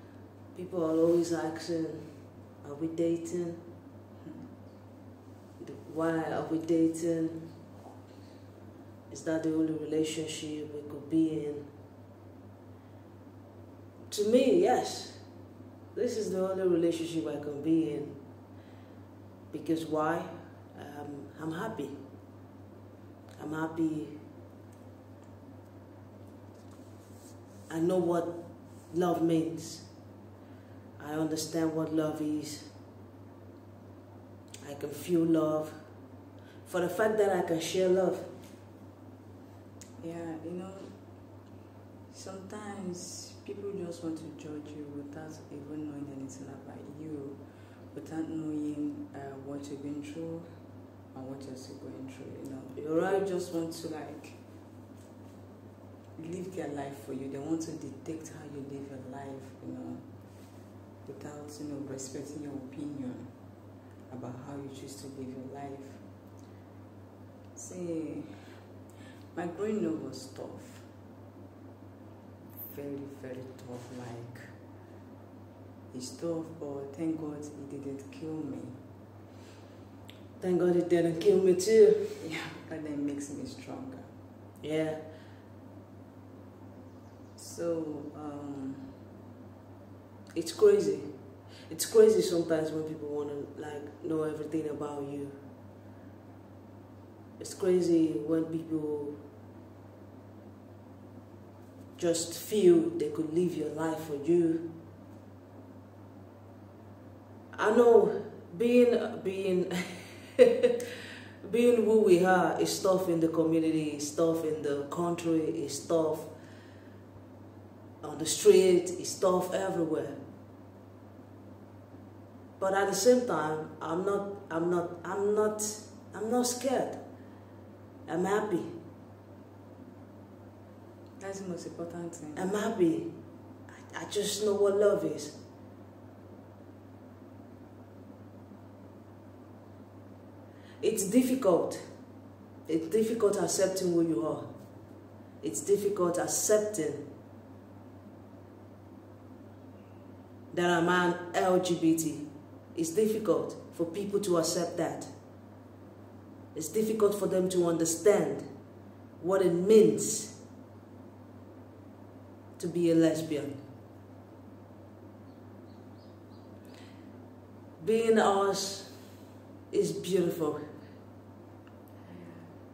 people are always asking, are we dating? Why are we dating? Is that the only relationship we could be in? To me, yes. This is the only relationship I can be in. Because why? Um, I'm happy. I'm happy. I know what love means. I understand what love is. I can feel love. For the fact that I can share love. Yeah, you know, sometimes people just want to judge you without even knowing anything about you, without knowing uh, what you've been through and what you're still going through. You know, You're right. Just want to like live their life for you. They want to detect how you live your life. You know, without you know respecting your opinion about how you choose to live your life. See, my growing up was tough. Very, very tough. Like, it's tough, but thank God it didn't kill me. Thank God it didn't kill me too. Yeah, but then makes me stronger. Yeah. So, um, It's crazy. It's crazy sometimes when people want to like know everything about you. It's crazy when people just feel they could live your life for you. I know being being being who we are is tough in the community, is tough in the country, is tough on the street, is tough everywhere. But at the same time, I'm not I'm not I'm not I'm not scared. I'm happy. that's the most important thing. I'm happy. I, I just know what love is. It's difficult. It's difficult accepting who you are. It's difficult accepting that I'm an LGBT. It's difficult for people to accept that. It's difficult for them to understand what it means to be a lesbian. Being us is beautiful.